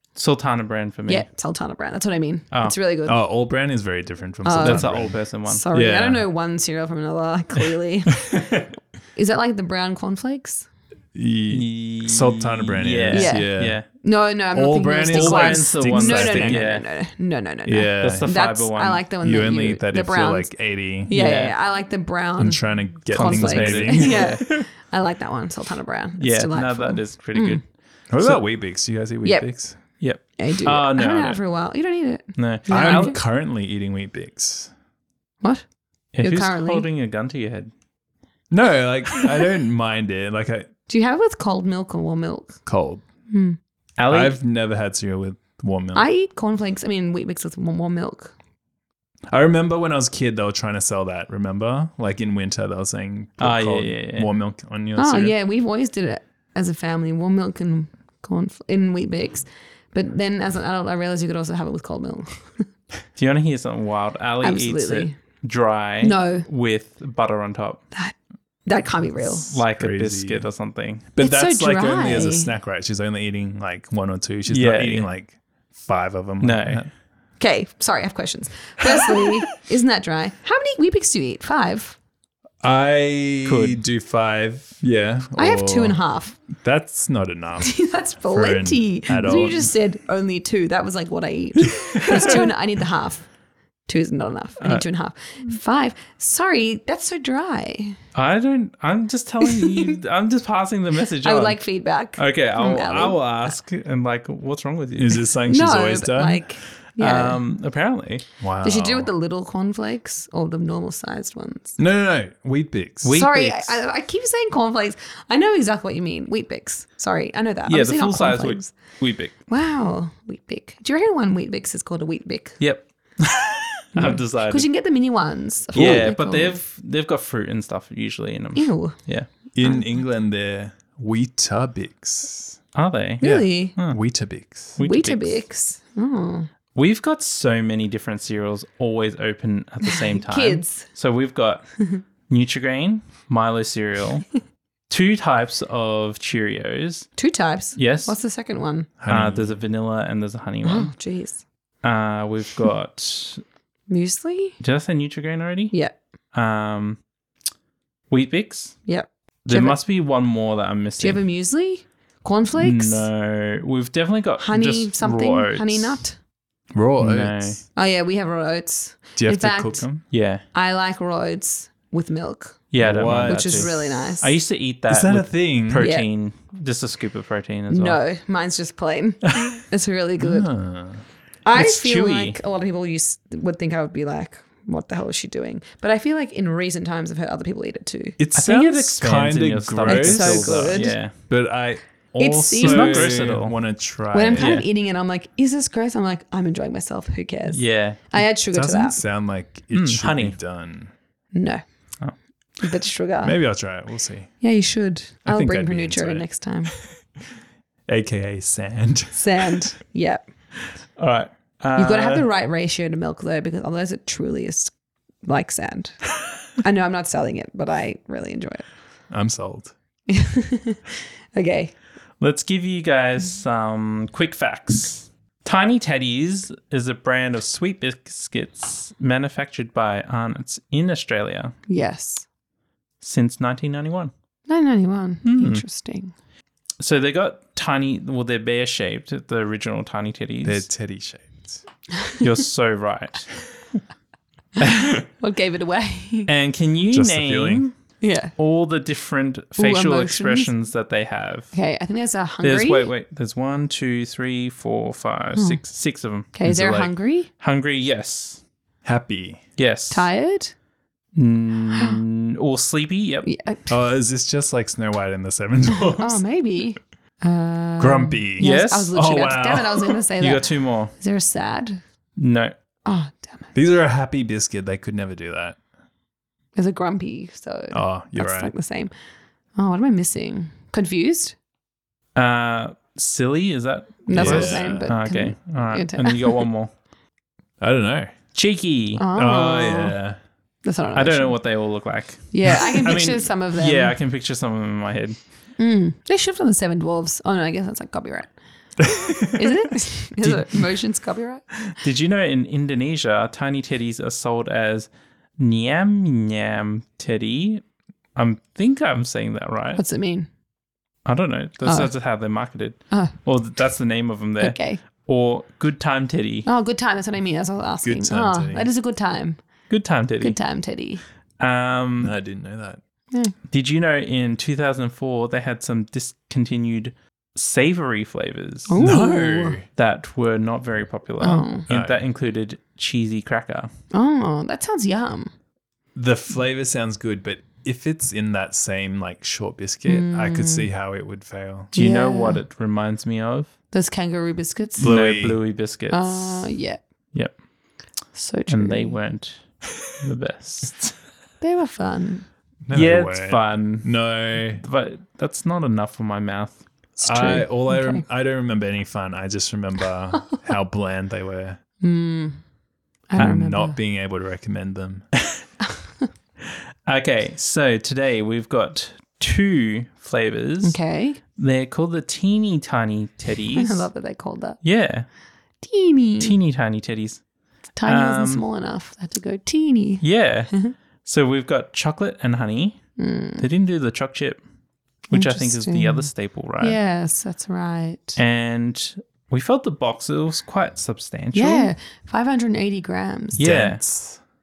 Sultana brand for me. Yeah, Sultana bran. That's what I mean. Oh. It's really good. all bran is very different from Oh. Sultana That's an Bran. old person one. Sorry, I Yeah. don't know one cereal from another. Clearly, is that like the brown cornflakes? Ye- Ye- Sultana brand is, Yeah. Yeah. yeah. yeah. No, no, I'm not All thinking bran of is stick All flakes. bran's the Sticks, one No, I no, no, that's no, think. no, yeah. no, no, no, no, no. Yeah. That's the That's fiber one. I like the one You that only you, eat that the if browns. you're like 80 yeah, yeah, Yeah. yeah, I like the brown and trying to get things cornflakes. moving. yeah, I like that one, Sultana Brown. It's Yeah, no, delightful. Mm. that is pretty good. What about Weebix? You guys eat Yep. Weebix? Yep. I do. Oh, I no, haven't no. had it for a while. You don't eat it. No. I'm like it. currently eating Weebix. What? If You're who's currently- holding a gun to your head? No, like I don't mind it. Like I Do you have it with cold milk or warm milk? cold. Ali, I've never had cereal with warm milk. I eat cornflakes. I mean, wheat mix with warm, warm milk. I remember when I was a kid, they were trying to sell that. Remember, like in winter, they were saying put Ah, yeah, cold yeah, yeah. warm milk on your Oh cereal. yeah, we've always did it as a family: warm milk and corn in wheat bix. But then, as an adult, I realized you could also have it with cold milk. do you want to hear something wild? Ali eats it Absolutely. dry No. with butter on top, That can't be real. like a Crazy. biscuit or something. But It's so that's like only as a dry. snack, right? She's only eating like one or two. She's Yeah, not eating yeah. like five of them. No. like that. Okay, sorry, I have questions. Firstly, isn't that dry? How many wheat bix do you eat? Five. I Could. do five. Yeah, I have two and a half. half. That's not enough. That's an plenty. So you adult. just said only two. That was like what I eat. There's two and I need the half. Two is not enough. I need two and a half. Five. Sorry, that's so dry. I don't. I'm just telling you. I'm just passing the message. I would on. like feedback. Okay, I'll, Ali. I will ask. And like, what's wrong with you? Is this something she's no, always but done? like, yeah. Um, oh. apparently, wow. Did she do it with the little cornflakes or the normal sized ones? No, no, no. Wheat Bix. Wheat Sorry, I, Bix. I I keep saying cornflakes. I know exactly what you mean. Wheat bix. Sorry, I know that. yeah, Obviously the not full size cornflakes. wheat, wheat big. Wow, wheat bix. Do you reckon one wheat bix is called a wheat bix? Yep, I've Because decided. you can get the mini ones. I forgot Yeah, what but they're they've they've got fruit and stuff usually in them. called. ew. Yeah, In England, they're Weetabix. are they? Really? Weetabix. Weetabix. Oh. We've got so many different cereals always open at the same time. Kids. So we've got Nutrigrain, Milo cereal, two types of Cheerios. Two types. Yes. What's the second one? Ah, Uh, there's a vanilla and there's a honey Oh, one. jeez. Uh, we've got. Muesli? Did I say Nutrigrain already? Yep. Um, Wheat Bix, Yep. There have a- must be one more that I'm Do missing. you have a muesli? Cornflakes? No, we've definitely got Honey just something? raw oats. Honey nut? Raw No. oats. Oh, yeah, we have raw oats. Do you have In to fact- cook them? Yeah, I like raw oats with milk, yeah, I don't What? mind which that is too. really nice. I used to eat that. Is that a with thing? protein? Just a scoop of protein as well. No, mine's just plain. it's really good. Ah. I It's feel chewy. like a lot of people use, would think I would be like, what the hell is she doing? But I feel like in recent times I've heard other people eat it too. It I think it sounds expands kind in your of stomach. It's gross, so still, though. good. Yeah, but I It's also It's not gross at all. want to try. When I'm it. kind of eating it, I'm like, is this gross? I'm like, I'm enjoying myself. Who cares? yeah. I add sugar to doesn't that. sound like it Mm, should honey. be done. No. Oh. A bit of sugar. Maybe I'll try it. We'll see. Yeah, you should. I I'll think bring I'd be into Panuccio it. next time. AKA sand. Sand. yeah. All right. Uh, You've got to have the right ratio to milk though, because otherwise it truly is like sand. I know I'm not selling it, but I really enjoy I'm sold. it. okay. Uh, Let's give you Mm. guys some quick facts. Tiny Teddies is a brand of sweet biscuits manufactured by Arnott's in Australia Yes. since 1991. 991. Hmm. Interesting. So they got tiny, well, they're bear shaped, the original Tiny Teddies. They're teddy shaped. You're so right. What gave it away? And can you Just the feeling. name yeah. all the different facial emotions. expressions that they have? Okay. I think there's a hungry. Hmm. There's, wait, wait, there's one, two, three, four, five, six, six of them. Okay. Is Is it there a like- hungry? Hungry, yes. Happy. Yes. Tired? Mm, or sleepy, yep. Yeah. uh, Oh, is this just like Snow White and the Seven Dwarfs? Oh, maybe. Uh, Grumpy. yeah. Yes. I Yes? was literally Oh, about to- damn it. I was going to say You that. got two more. Is there a sad? No. Oh, damn it. These are a happy biscuit. They could never do that. There's a grumpy. So Oh, you're that's right. like the same. Oh, what am I missing? Confused? Uh, silly, is that? That's not the Yeah. same. But Ah, con- okay. All right. Inter- And you got one more. I don't know. Cheeky. Oh, Oh, yeah. That's not an I don't know emotion. what they all look like. Yeah, I can I picture mean, some of them. Yeah, I can picture some of them in my head. Mm. They should have done the Seven Dwarves. Oh, no, I guess that's like copyright. Is it? Is it emotions copyright? Did you know in Indonesia, tiny teddies are sold as nyam nyam teddy? I think I'm saying that right. What's it mean? I don't know. That's, Oh. that's how they're marketed. Oh. Or th- that's the name of them there. Okay. Or good time teddy. Oh, good time. That's what I mean. That's what I was asking. Good time, oh, Teddy. That is a good time. Good time teddy. Good time, Teddy. Um, No, I didn't know that. Did you know in 2004 they had some discontinued savory flavors Ooh. No. that were not very popular? Oh. And That included cheesy cracker. Oh, that sounds yum. The flavor sounds good, but if it's in that same like short biscuit, I could Mm. see how it would fail. Do you know Yeah. what it reminds me of? Those kangaroo biscuits. Blue- Bluey. No bluey biscuits. Oh, yeah. Yep. So true. And they weren't the best. They were fun. No yeah, way. it's fun. No. But that's not enough for my mouth. It's true. I all I rem- I don't remember any fun. I just remember how bland they were Mm. I don't and remember. not being able to recommend them. Okay, so today we've got two flavors. okay. They're called the teeny tiny teddies. I love that they called that. yeah, Teeny. teeny tiny teddies. Tiny wasn't Um, small enough. I had to go teeny. Yeah. so we've got chocolate and honey. Mm. They didn't do the choc chip, which I think is the other Interesting. staple, right? Yes, that's right. And we felt the box, it was quite substantial. Yeah, 580 grams. Yeah. Dense.